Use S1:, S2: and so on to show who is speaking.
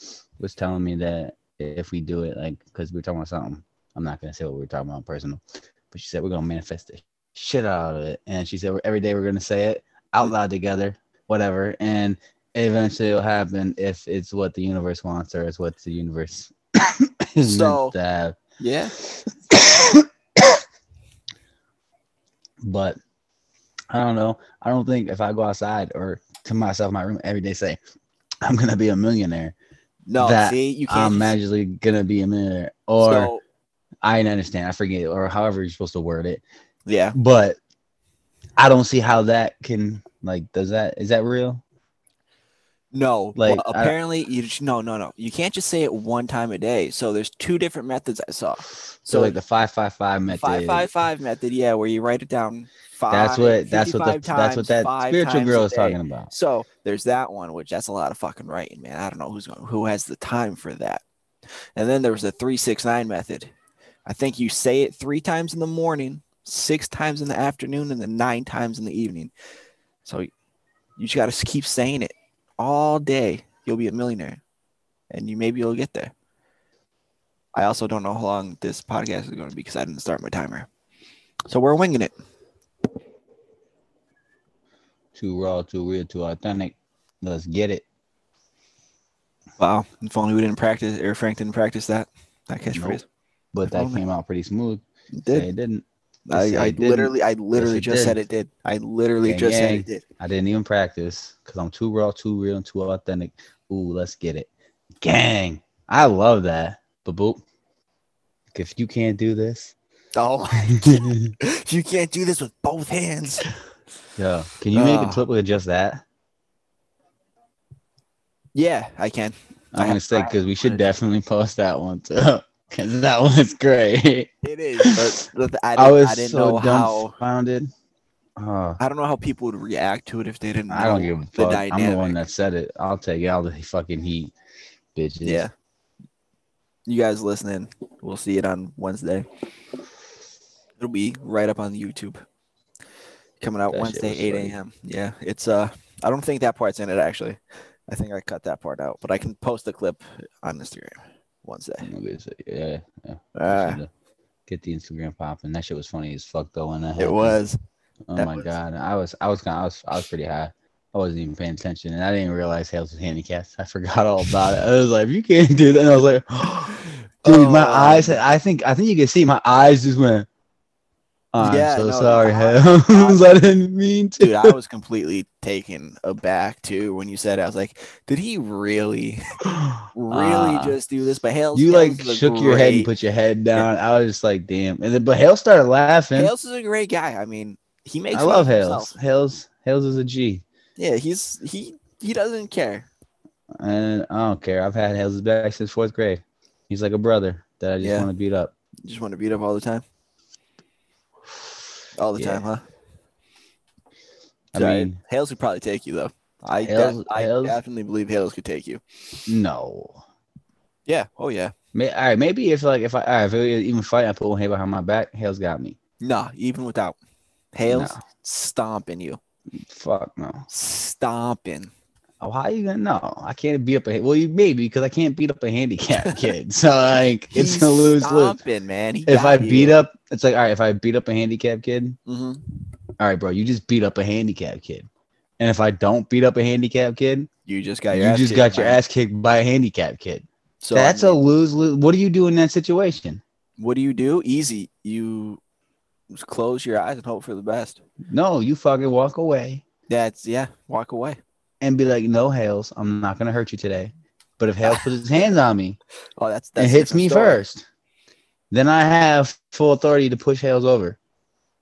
S1: was telling me that if we do it, like, because we were talking about something, I'm not gonna say what we were talking about personal, but she said we're gonna manifest the shit out of it, and she said we're- every day we're gonna say it out loud together, whatever, and eventually it'll happen if it's what the universe wants or it's what the universe is
S2: So-
S1: meant to have.
S2: Yeah.
S1: But I don't know. I don't think if I go outside or to myself in my room every day say I'm gonna be a millionaire.
S2: No.
S1: That
S2: see, you can't.
S1: I'm
S2: just-
S1: magically gonna be a millionaire, or
S2: so,
S1: I didn't understand. I forget, or however you're supposed to word it.
S2: yeah.
S1: But I don't see how that can like. Does that is that real?
S2: No,
S1: Like,
S2: well,
S1: I-
S2: apparently you just, no no no. You can't just say it one time a day. So there's two different methods I saw.
S1: So,
S2: So-
S1: like the five five five method.
S2: Five five five method, yeah, where you write it down five.
S1: That's what that's what the
S2: 55
S1: that's what
S2: times,
S1: that
S2: five
S1: spiritual
S2: times
S1: girl
S2: a
S1: is
S2: day.
S1: talking about.
S2: So there's that one, which that's a lot of fucking writing, man. I don't know who's going, who has the time for that. And then there was the three six nine method. I think you say it three times in the morning, six times in the afternoon, and then nine times in the evening. So you just got to keep saying it all day. You'll be a millionaire, and you maybe you'll get there. I also don't know how long this podcast is going to be because I didn't start my timer. So we're winging it.
S1: Too raw, too real, too authentic. Let's get it.
S2: Wow! If only we didn't practice. Eric Frank didn't practice that. That catchphrase.
S1: But that
S2: Oh, man.
S1: came out pretty smooth.
S2: It
S1: They
S2: Did
S1: didn't. Yes,
S2: I,
S1: it
S2: I
S1: didn't.
S2: literally, I literally
S1: it
S2: just
S1: did.
S2: said it did. I literally
S1: Gang,
S2: just said
S1: gang.
S2: it did.
S1: I didn't even practice because I'm too raw, too real, and too authentic. Ooh, let's get it. Gang. I love that. But boop. If you can't do this,
S2: Oh, you can't do this with both hands.
S1: yeah. Can you make a
S2: Ah.
S1: clip with just that?
S2: Yeah, I can.
S1: I'm
S2: I have
S1: gonna say because we should
S2: clips.
S1: definitely post that one too. Cause that one's great.
S2: It is. But, but I, didn't,
S1: I
S2: I
S1: was
S2: didn't
S1: so
S2: know how.
S1: dumbfounded. Oh,
S2: I don't know how people would react to it if they didn't.
S1: I don't
S2: know
S1: give a
S2: the
S1: fuck.
S2: dynamic.
S1: I'm the one that said it. I'll take all the fucking heat, bitches.
S2: Yeah. You guys listening? We'll see it on Wednesday. It'll be right up on YouTube. Coming out
S1: That shit
S2: Wednesday,
S1: was
S2: eight
S1: funny.
S2: a.m. Yeah, it's uh, I don't think that part's in it actually. I think I cut that part out, but I can post the clip on Instagram Wednesday.
S1: I'm gonna say, Yeah. yeah.
S2: Ah,
S1: Should've Get the Instagram popping. That shit was funny as fuck though when that
S2: it
S1: happened.
S2: was.
S1: Oh
S2: that
S1: my
S2: was-
S1: god, I was I was kind I was I was pretty high. I wasn't even paying attention, and I didn't realize Hales was handicapped. I forgot all about it. I was like, "You can't do that." And I was like, "Dude, my
S2: Oh.
S1: eyes. had- I think I think you can see my eyes just went." I'm
S2: Yeah,
S1: so
S2: no,
S1: sorry,
S2: I-
S1: Hales. I didn't mean to.
S2: Dude, I was completely taken aback too when you said. it. I was like, did he really, really
S1: Ah.
S2: just do this? But Hales,
S1: you
S2: Hales
S1: like
S2: is a
S1: shook your head and
S2: great-
S1: put your head down. I was just like, "Damn!" And then, but Hales started laughing.
S2: Hales is a great guy. I mean, he makes.
S1: I
S2: fun
S1: love
S2: of himself.
S1: Hales. Hales. Hales is a G.
S2: Yeah, he's he he doesn't care.
S1: And I don't care. I've had Hales' back since fourth grade. He's like a brother that I just
S2: Yeah.
S1: want to beat up.
S2: You just want to beat up all the time. All the
S1: Yeah.
S2: time, huh?
S1: I
S2: Sorry,
S1: mean-
S2: Hales could probably take you though. I def-
S1: Hales-
S2: I
S1: Hales-
S2: definitely believe Hales could take you.
S1: No.
S2: Yeah. Oh yeah.
S1: May, all right, maybe if like if I all right, if we even fight, I put one hand behind my back. Hales got me.
S2: Nah, even without Hales
S1: No.
S2: stomping you,
S1: Fuck no.
S2: stomping.
S1: Oh, how you gonna know? I can't beat up a well, you maybe because I can't beat up a handicapped kid. So like it's
S2: He's
S1: a lose lose.
S2: stomping, man. He
S1: If I beat up, it's like all right. If I beat up a handicapped kid,
S2: hmm
S1: all right, bro, you just beat up a handicapped kid. And if I don't beat up a handicapped kid,
S2: you just got your
S1: you
S2: ass
S1: just
S2: kicked,
S1: got your
S2: man.
S1: ass kicked by a handicapped kid.
S2: So
S1: That's
S2: I
S1: a
S2: mean,
S1: lose lose. What do you do in that situation?
S2: what do you do? Easy. You just close your eyes and hope for the best.
S1: No, you fucking walk away
S2: That's yeah. Walk away.
S1: and be like, no, Hales, I'm not going to hurt you today. But if Hales puts his hands on me
S2: Oh, that's that's
S1: and
S2: a
S1: hits
S2: different
S1: me
S2: story.
S1: first, then I have full authority to push Hales over.